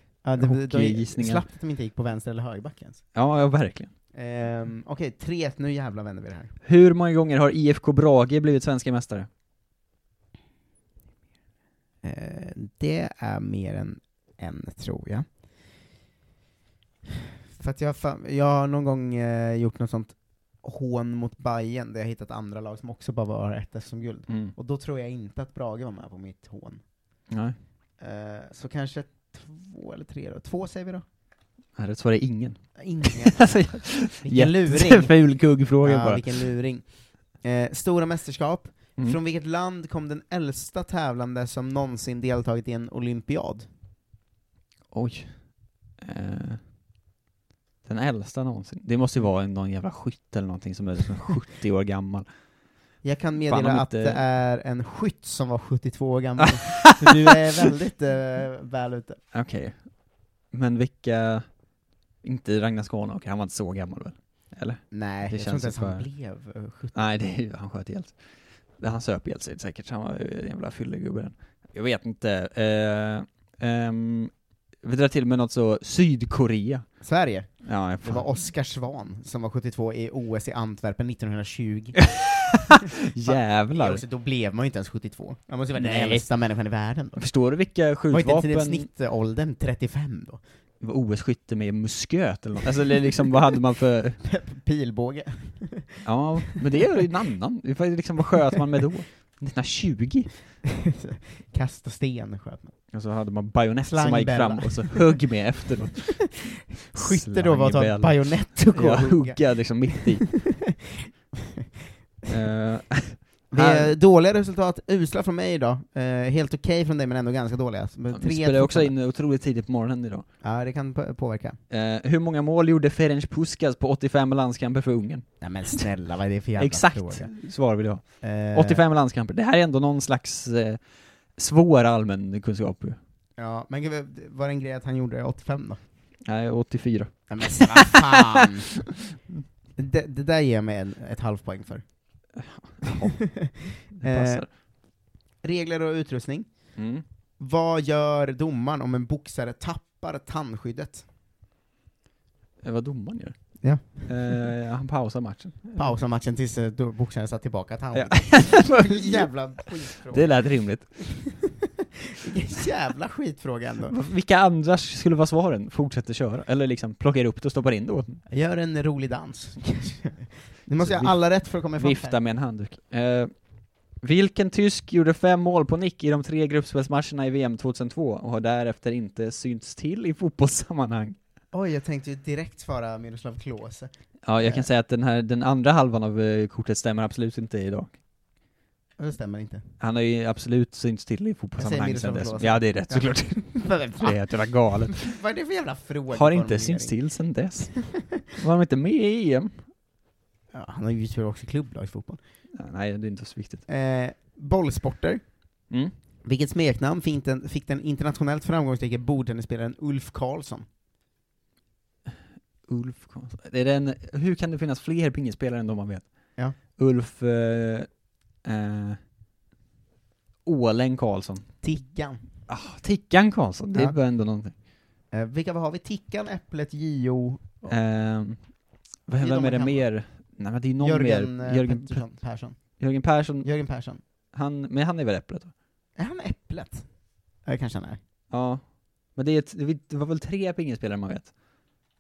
Ja, det, de, Hockeygissningar. slappt att de inte gick på vänster eller högerback ens. Ja, ja, verkligen. Ehm, Okej, 3-1, nu jävlar vänder vi det här. Hur många gånger har IFK Brage blivit svenska mästare? Ehm, det är mer än en, tror jag. För att jag, har fa- jag har någon gång eh, gjort något sånt hån mot Bayern där jag hittat andra lag som också bara var ett som guld Mm. Och då tror jag inte att Brage var med på mitt hån. Nej. Eh, så kanske två eller tre då. Två säger vi då? Här är ett svar, det är ingen. Ingen. alltså, Vilken luring. Jätteful kuggfråga Ja, bara. vilken luring. Eh, stora mästerskap. Mm. Från vilket land kom den äldsta tävlande som någonsin deltagit i en olympiad? Oj. Eh, den äldsta någonsin. Det måste ju vara en- någon jävla skytt eller någonting som är liksom 70 år gammal. Jag kan Fan, meddela om att inte- det är en skytt som var 72 år gammal. Så du är väldigt eh, väl ute. Okej. Men vilka... Inte Ragnar Skanåker, han var inte så gammal väl? Eller? Nej, Det jag tror inte ens känns han för- blev eh, 70. Nej, det är ju, han sköt ihjäl sig. Det- Han söp ihjäl sig säkert, han var ju en jävla fyllegubbe den. Jag vet inte. Eh, ehm, vi drar till med något så, Sydkorea. Sverige. Ja, jag Det var Oskar Svan som var 72 i OS i Antwerpen 1920. Jävlar. Ja, så då blev man ju inte ens 72. Man måste ju vara den Nej. äldsta människan i världen då. Förstår du vilka Var inte skjutvapen... ens snittåldern 35 då? var OS-skytte med musköt eller något. Alltså det är liksom, vad hade man för... Pilbåge. Ja, men det är ju en annan. Det var ju Liksom, vad sköt man med då? 1920? Kasta sten sköt man. Och så hade man bajonett som man gick Slangbella. fram och så högg med efteråt. Skytte då var att ta Slangbella. en bajonett och gå Ja, och hugga. hugga liksom mitt i. Eh, Det är dåliga resultat, usla från mig idag. Eh, helt okej från dig men ändå ganska dåliga. Men vi tre spelade också fortfarande. in otroligt tidigt på morgonen idag. Ja, det kan p- påverka. Eh, hur många mål gjorde Ferenc Puskas på 85 landskamper för Ungern? Nej men snälla, vad är det för jävla Exakt fråga? svar vill jag ha. Eh, 85 landskamper. Det här är ändå någon slags eh, svår allmän kunskap ju. Ja, men gud, var det en grej att han gjorde det 85 då? Nej, 84. Nej men vad fan! det, det där ger mig en, ett halvpoäng för. Eh. Det passar. Regler och utrustning. Mm. Vad gör domaren om en boxare tappar tandskyddet? Eh, Vad domaren gör? Ja. Eh, han pausar matchen. Pausa matchen tills eh, då boxaren satt tillbaka tandskyddet. jävla skitfråga. det lät rimligt. Vilken jävla skitfråga ändå. Vilka andra skulle vara svaren? Fortsätter köra, eller liksom plockar upp det och stoppar in det åt den. Gör en rolig dans. Nu måste Så jag vif- ha alla rätt för att komma ifatt Vifta här. med en handduk. Eh, vilken tysk gjorde fem mål på nick i de tre gruppspelsmatcherna i VM 2002 och har därefter inte synts till i fotbollssammanhang? Oj, jag tänkte ju direkt svara Miroslav Klose. Ja, jag Eh. kan säga att den, här, den andra halvan av eh, kortet stämmer absolut inte idag. Men Det stämmer inte. Han har ju absolut synts till i Jag fotbollssammanhang säger sedan Miroslav dess. Klose. Ja, det är rätt Ja. såklart. Det är helt jävla galet. Vad är det för jävla fråga? Har inte synts till sedan dess. Var de inte med i E EM? Ja, han har ju tyvärr också klubblag i fotboll. Ja, Nej, det är inte så viktigt. Eh, bollsporter. Mm. Vilket smeknamn fick den, fick den internationellt framgångsrike bordtennisspelaren Ulf Karlsson? Ulf Karlsson. Är det en, hur kan det finnas fler pingisspelare än de man vet? Ja. Ulf eh, eh, Åläng Karlsson. Tickan. Ah, Tickan Karlsson, det Ja. var ändå någonting. Eh, vilka har vi? Tickan, Äpplet, Gio, Eh, vem är de vem man är det kan- mer? Nej men det är någon Jörgen, mer. eh, Jörgen, Pettersson, Persson. Jörgen Persson, Jörgen Persson. han, men han är väl Äpplet? då? Är han Äpplet? Ja, det kanske han är. Ja. Men det, är ett, det var- det var väl tre pingisspelare man vet?